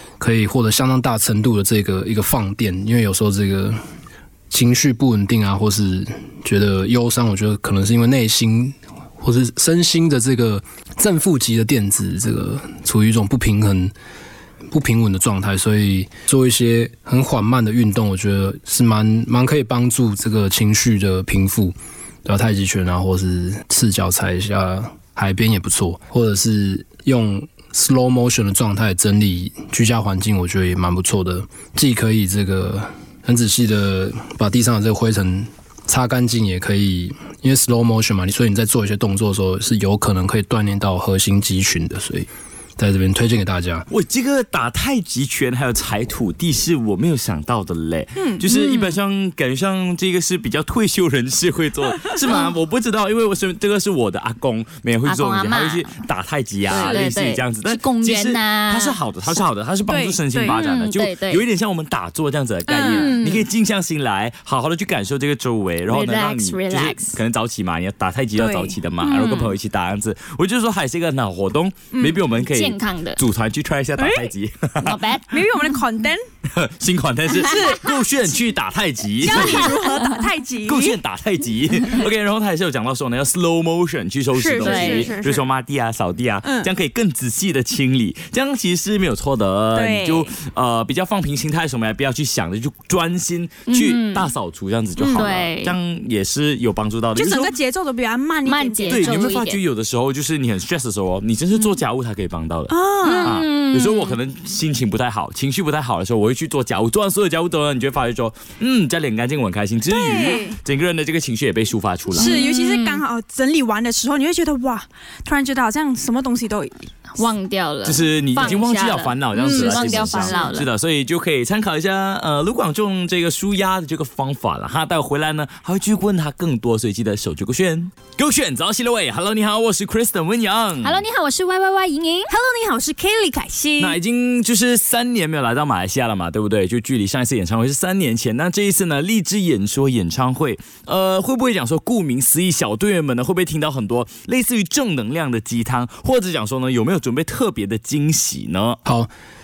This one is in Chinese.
可以获得相当大程度的这个一个放电，因为有时候这个情绪不稳定啊，或是觉得忧伤，我觉得可能是因为内心或是身心的这个正负极的电子这个处于一种不平衡。不平稳的状态，所以做一些很缓慢的运动，我觉得是蛮蛮可以帮助这个情绪的平复，对吧？太极拳啊，或是赤脚踩一下海边也不错，或者是用 slow motion 的状态整理居家环境，我觉得也蛮不错的，既可以这个很仔细的把地上的这个灰尘。擦干净也可以，因为 slow motion 嘛，你所以你在做一些动作的时候是有可能可以锻炼到核心肌群的，所以在这边推荐给大家。我这个打太极拳还有踩土地是我没有想到的嘞，嗯就是一般上感觉上这个是比较退休人士会做，嗯是吗？我不知道，因为我是这个是我的阿公，没有会做东阿西，公他阿嬷会去打太极啊，对对类似于这样子。对但去公园呐其实它是好的，它是好的，它是帮助对身心发展的，对就啊对对有一点像我们打坐这样子的概念，啊嗯你可以静下心来，好好的去感受这个周围，然后呢 Relax，让你就是 relax 可能早起嘛，你要打太极要对早起的嘛，然后跟朋友一起打这样子，我就说还是一个脑活动，maybe 嗯我们可以健康的哎组团去 try 一下打太极。 ，Not bad。明明我们的 content 新款，但 是顾炫去打太极。教你如何打太 极。顾炫打太 极，OK，然后他也是有讲到说呢，要 slow motion 去收拾是东西，是是是比如说抹地啊、扫地啊，嗯这样可以更仔细的清理，这样其实是没有错的。对你就呃比较放平心态，什么也不要去想着，就专心去大扫除，这样子就好了，嗯嗯对这样也是有帮助到的。就有时整候个节奏都比较慢一慢点节点。对，奏你有没有一发点嗯觉有的时候就是你很 stress 的时候哦，你真是做家务它可以帮到的。嗯啊，有时候我可能心情不太好，情绪不太好的时候，我会去做家务，做完所有家务之后呢，你就会发现说，嗯，家里很干净，我很开心，之余对，整个人的这个情绪也被抒发出来。是，尤其是刚好整理完的时候，你会觉得哇，突然觉得好像什么东西都忘掉了，就是你已经忘记放下了了烦恼这样子了，嗯忘掉基本上烦恼了是的，所以就可以参考一下呃卢广仲这个舒压的这个方法了哈。待会回来呢，还会去问他更多，所以记得守住勾选，勾选早起了喂，Hello，你好，我是 Kristen 温阳 Hello，你好，我是 Y Y Y 莹莹。 Hello，你好，我是 Kelly 凯西。那已经就是三年没有来到马来西亚了嘛，对不对？就距离上一次演唱会是三年前。那这一次呢，荔枝演说演唱会，呃，会不会讲说，顾名思义，小队员们呢会不会听到很多类似于正能量的鸡汤，或者讲说呢，有没有准备特别的惊喜呢？好，